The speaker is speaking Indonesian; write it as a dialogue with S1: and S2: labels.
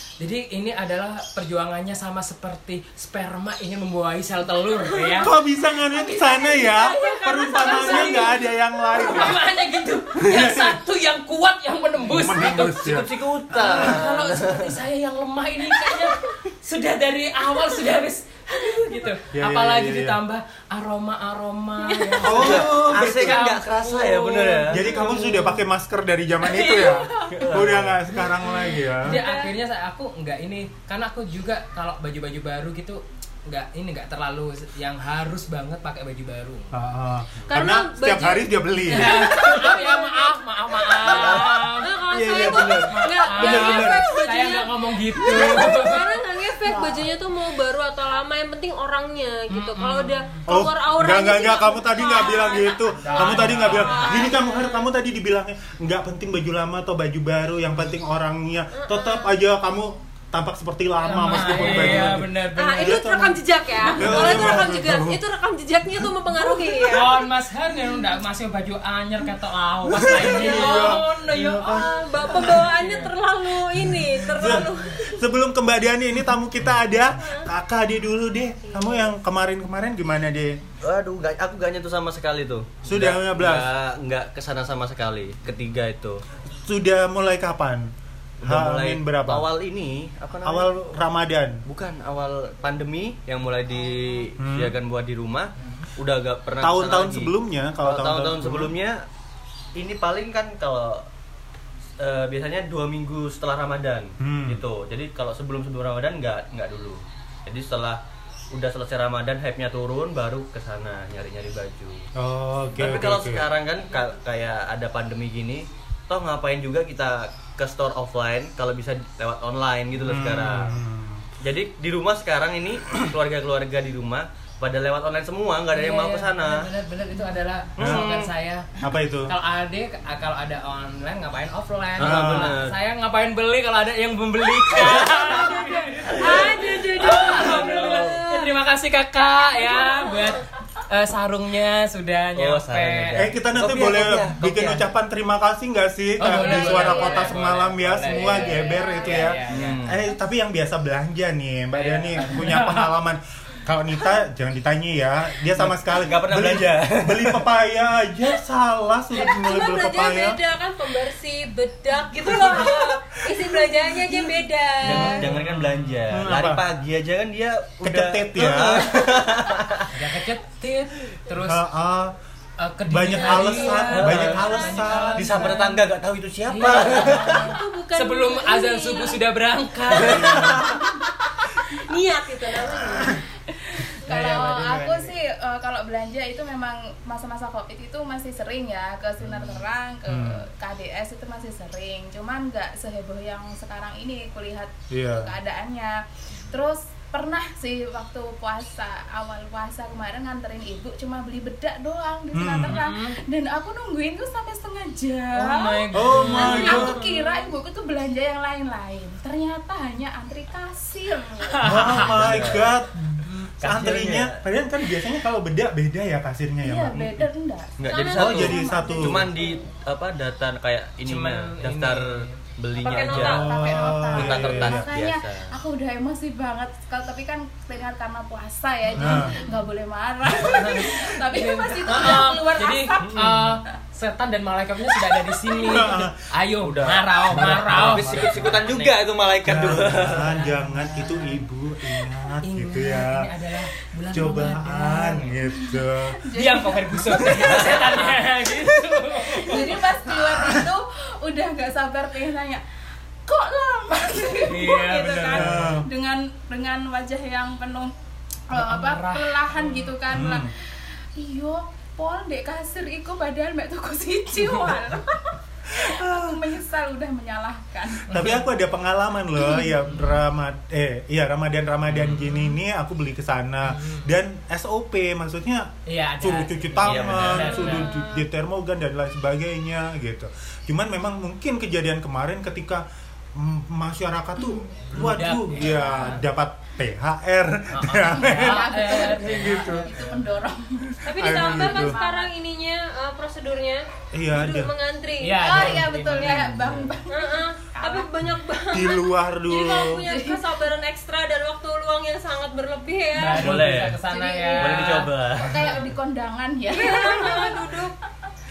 S1: Jadi ini adalah perjuangannya sama seperti sperma ingin membuahi sel telur ya.
S2: Kok bisa ngannya ke sana ya? Perumpamaannya nggak ada yang lain. ya?
S1: Makanya gitu. Yang satu yang kuat yang menembus.
S2: Menembus ya.
S3: Sikut-sikutan.
S1: Kalau seperti saya yang lemah ini kayaknya sudah dari awal sudah habis gitu.
S2: Ya, ya,
S1: Apalagi
S2: ya, ya, ya.
S1: ditambah aroma-aroma ya.
S2: Oh,
S3: AC kan nggak kerasa ya bener ya.
S2: jadi kamu sudah pakai masker dari zaman itu ya? Udah nggak sekarang lagi ya?
S1: Jadi akhirnya saya aku nggak ini karena aku juga kalau baju-baju baru gitu nggak ini nggak terlalu yang harus banget pakai baju baru.
S2: Ah, ah.
S4: Karena
S2: Karena setiap
S4: baju-
S2: hari dia beli.
S1: maaf ya maaf maaf maaf.
S3: Iya, iya, bener.
S4: ngefek
S1: Saya nggak ngomong gitu.
S4: karena ngefek efek bajunya tuh mau baru atau lama yang penting orangnya gitu kalau udah
S2: Oh,
S4: keluar auranya
S2: enggak, enggak,
S4: sih
S2: enggak. Kamu tadi nggak bilang gitu. Kamu tadi nggak bilang. Gini kamu kamu tadi dibilangnya nggak penting baju lama atau baju baru, yang penting orangnya. Tetap aja kamu tampak seperti lama meskipun baju.
S1: iya benar
S4: Ah,
S1: benar
S4: itu
S2: Iya,
S4: rekam jejak ya.
S2: Iya,
S4: Kalau itu
S2: iya,
S4: rekam
S2: iya.
S4: jejak, itu rekam jejaknya tuh mempengaruhi ya.
S1: Kon Mas Har yang ndak masih baju anyar ketok awas lah ini. Oh, no ya.
S4: Ah, ba- pembawaannya terlalu ini, terlalu
S2: Sebelum ke Mbak Diani ini tamu kita ada kakak dia dulu deh. Kamu yang kemarin-kemarin gimana deh?
S3: Waduh, nggak- aku gak nyentuh sama sekali tuh.
S2: Sudah
S3: Nggak-
S2: 15?
S3: Nggak, nggak ke sana sama sekali. Ketiga itu.
S2: Sudah mulai kapan?
S3: Udah mulai
S2: Hamin berapa?
S3: Awal ini, apa namanya?
S2: Awal Ramadan.
S3: Bukan, awal pandemi yang mulai disediakan buat di rumah. Udah gak pernah
S2: Hmm. Tahun-tahun sebelumnya, kalau tahun-tahun
S3: sebelumnya, ini paling kan kalau eh, biasanya dua minggu setelah Ramadan
S2: Hmm.
S3: gitu. Jadi kalau sebelum sebelum Ramadan nggak nggak dulu. Jadi setelah udah selesai Ramadan hype-nya turun baru ke sana nyari-nyari baju.
S2: Oh, oke.
S3: Tapi
S2: oke,
S3: kalau
S2: oke.
S3: sekarang kan ka- kayak ada pandemi gini, toh ngapain juga kita ke store offline kalau bisa lewat online gitu loh sekarang.
S2: Hmm.
S3: Jadi di rumah sekarang ini keluarga-keluarga di rumah pada lewat online semua, nggak ada yang
S1: Iya,
S3: mau
S1: iya,
S3: ke sana.
S1: Benar benar itu adalah
S3: Hmm.
S1: slogan saya.
S2: Apa itu?
S1: Kalau ada kalau ada online ngapain offline?
S3: Ah.
S1: Saya ngapain beli kalau ada yang membeli.
S4: aduh aduh aduh.
S1: Ya, terima kasih kakak ya buat eh, sarungnya sudah
S3: Oh,
S1: nyampe.
S3: sarungnya.
S2: Eh kita nanti
S3: Kopiah,
S2: boleh
S3: kopiah,
S2: bikin
S3: kopiah.
S2: ucapan terima kasih nggak sih
S1: Oh, boleh,
S2: di suara
S1: boleh,
S2: kota
S1: boleh,
S2: semalam
S1: boleh,
S2: ya
S1: boleh,
S2: semua
S1: iya,
S2: geber
S1: iya,
S2: itu
S1: iya,
S2: ya.
S1: iya, iya.
S3: Hmm.
S2: Eh tapi yang biasa belanja nih Mbak
S1: Iya.
S2: Diani punya pengalaman. Kalau Nita jangan ditanya ya, dia sama sekali
S3: Nggak pernah
S2: beli,
S3: belanja.
S2: Beli pepaya aja salah sudah mulai
S4: Cuma
S2: beli pepaya.
S4: beda kan pembersih, bedak gitu loh. Isi belanjanya aja beda.
S3: Jangan, jangan kan belanja.
S2: Hmm,
S3: Lari
S2: apa?
S3: pagi aja kan dia udah
S2: Kecetit ya.
S1: Udah kecetit terus
S2: Heeh.
S1: eh, kedinginan
S2: banyak alasan,
S1: Iya,
S2: banyak alasan.
S3: Disamper tetangga gak tahu itu siapa.
S4: Itu bukan
S1: Sebelum azan subuh sudah berangkat.
S4: niat itu namanya.
S1: Ya, ya,
S5: Kalau aku sih eh, kalau belanja itu memang masa-masa covid itu masih sering ya ke sinar terang ke
S2: Hmm.
S5: KDS itu masih sering cuman nggak seheboh yang sekarang ini kulihat
S2: Iya.
S5: keadaannya terus pernah sih waktu puasa awal puasa kemarin nganterin ibu cuma beli bedak doang di sinar
S2: Hmm.
S5: terang dan aku nungguin tuh sampai setengah jam
S1: Oh my god.
S2: Oh my
S5: Aku
S2: god.
S5: kira ibuku tuh belanja yang lain-lain. Ternyata hanya antri kasir.
S2: Oh my god.
S3: Kasirnya.
S2: Antrinya, kalian kan biasanya kalau beda beda ya kasirnya ya,
S5: Iya, beda enggak?
S3: Nggak jadi
S4: Oh,
S3: satu.
S2: jadi satu.
S3: Cuman di apa data kayak ini
S1: Cuman
S3: daftar
S1: ini.
S3: Belinya
S4: Pakai
S3: aja.
S5: pakai nota.
S2: Oh,
S3: Nota
S2: iya,
S3: kertas.
S2: iya.
S5: Makanya
S3: biasa.
S5: aku udah emosi banget. Kalau tapi kan dengan karena puasa ya, jadi
S2: Nah.
S5: nggak boleh marah. tapi itu masih tuh
S1: Ah,
S5: udah keluar
S1: jadi
S5: asap.
S1: eh, setan dan malaikatnya sudah ada di sini. Ayo,
S3: Udah.
S1: marah, marah.
S3: Habis sikut-sikutan juga itu malaikat tuh.
S2: Jangan, jangan itu ibu ingat gitu ya.
S1: Ini adalah bulan
S2: Cobaan
S1: Ramadan.
S2: gitu.
S1: Diam kok Ferguson setannya gitu.
S5: jadi pas keluar itu udah nggak sabar pengen nanya kok lama sih Bu?"
S1: Iya,
S5: gitu
S1: benar.
S5: kan dengan dengan wajah yang penuh eh, apa kelelahan gitu kan
S2: Hmm.
S5: iyo pol dek kasir iku padahal mbak tuku siji aku menyesal udah menyalahkan.
S2: Tapi aku ada pengalaman loh ya Ramad eh iya Ramadan Ramadan gini nih aku beli ke sana. Dan SOP maksudnya
S1: Iya, ada.
S2: suruh cuci
S3: Iya,
S2: tangan,
S3: benar,
S2: suruh di, di termogan dan lain sebagainya gitu. Cuman memang mungkin kejadian kemarin ketika masyarakat tuh waduh
S1: Budak,
S2: ya dapat THR
S1: THR.
S2: gitu.
S5: itu pendorong
S4: Tapi ditambah kan
S2: gitu.
S4: sekarang ininya eh, prosedurnya
S2: Iya
S4: duduk
S2: ada
S4: mengantri.
S1: Iya.
S5: oh iya betul ya bang.
S4: Tapi banyak banget.
S2: di luar
S4: Jadi kalau
S2: dulu.
S4: punya kesabaran ekstra dan waktu luang yang sangat berlebih ya.
S1: Baru
S3: Boleh.
S1: bisa ke sana
S5: Jadi,
S1: ya.
S3: Boleh dicoba.
S5: kayak di kondangan ya
S4: Iya, duduk.